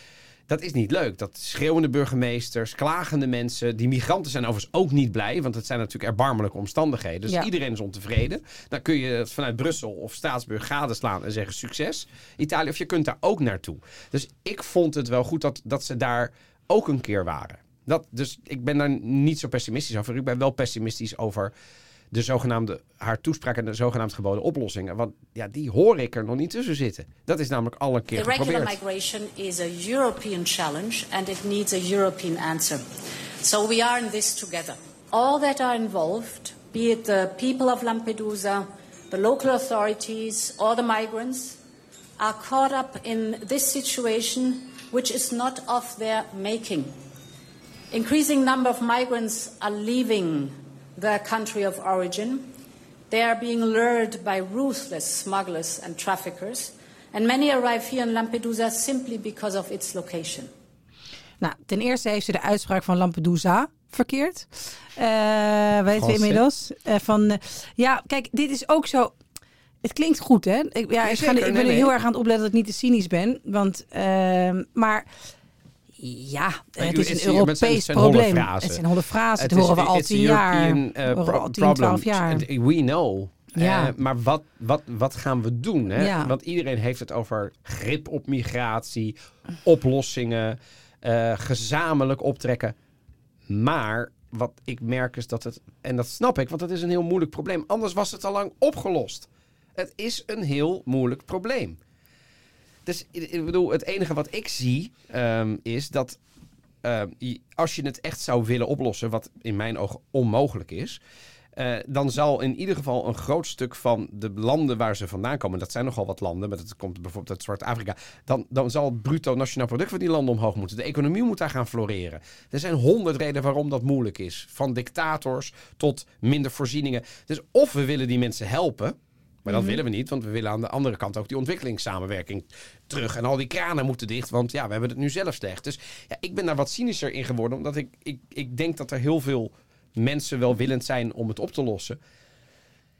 dat is niet leuk. Dat schreeuwende burgemeesters, klagende mensen. Die migranten zijn overigens ook niet blij. Want het zijn natuurlijk erbarmelijke omstandigheden. Dus Ja. iedereen is ontevreden. Dan kun je het vanuit Brussel of Straatsburg gadeslaan en zeggen succes. Italië, of je kunt daar ook naartoe. Dus ik vond het wel goed dat, dat ze daar ook een keer waren. Dat, dus ik ben daar niet zo pessimistisch over. Ik ben wel pessimistisch over de zogenaamde, haar toespraak en de zogenaamd geboden oplossingen. Want ja, die hoor ik er nog niet tussen zitten. Dat is namelijk al een keer Irregular geprobeerd. migration is a European challenge and it needs a European answer. So we are in this together. All that are involved, be it the people of Lampedusa, the local authorities, or the migrants, are caught up in this situation which is not of their making. Increasing number of migrants are leaving their country of origin. They are being lured by ruthless smugglers and traffickers, and many arrive here in Lampedusa simply because of its location. Nou, ten eerste heeft ze de uitspraak van Lampedusa verkeerd. Eh, weten we Frans, hè? inmiddels. Eh, van, eh, ja, kijk, dit is ook zo. Het klinkt goed, hè? Ik, ja, Ja, ik, ga, zeker. ik ben Nee, er nee. heel erg aan het opletten dat ik niet te cynisch ben. Want, ehm, maar ja, het bedoel, is een het zijn- het zijn- het Europees zijn holle probleem. frasen. Het zijn holle frazen. Het Dat horen we is- al it's a tien jaar. European, eh, Horen we pro- al tien, problem. twaalf jaar. And We know. Ja. Eh, maar wat, wat, wat gaan we doen? Hè? Ja. Want iedereen heeft het over grip op migratie, oplossingen, eh, gezamenlijk optrekken. Maar wat ik merk is dat het, en dat snap ik, want het is een heel moeilijk probleem. Anders was het al lang opgelost. Het is een heel moeilijk probleem. Dus ik ik bedoel, het enige wat ik zie ehm, is dat eh, je- als je het echt zou willen oplossen, wat in mijn ogen onmogelijk is, eh, dan zal in ieder geval een groot stuk van de landen waar ze vandaan komen, dat zijn nogal wat landen, maar dat komt bijvoorbeeld uit Zwart-Afrika, dan, dan zal het bruto nationaal product van die landen omhoog moeten. De economie moet daar gaan floreren. Er zijn honderd redenen waarom dat moeilijk is. Van dictators tot minder voorzieningen. Dus of we willen die mensen helpen, maar Mhm. dat willen we niet, want we willen aan de andere kant ook die ontwikkelingssamenwerking terug. En al die kranen moeten dicht, want ja, we hebben het nu zelf slecht. Dus ja, ik ben daar wat cynischer in geworden, omdat ik, ik, ik denk dat er heel veel mensen wel willend zijn om het op te lossen.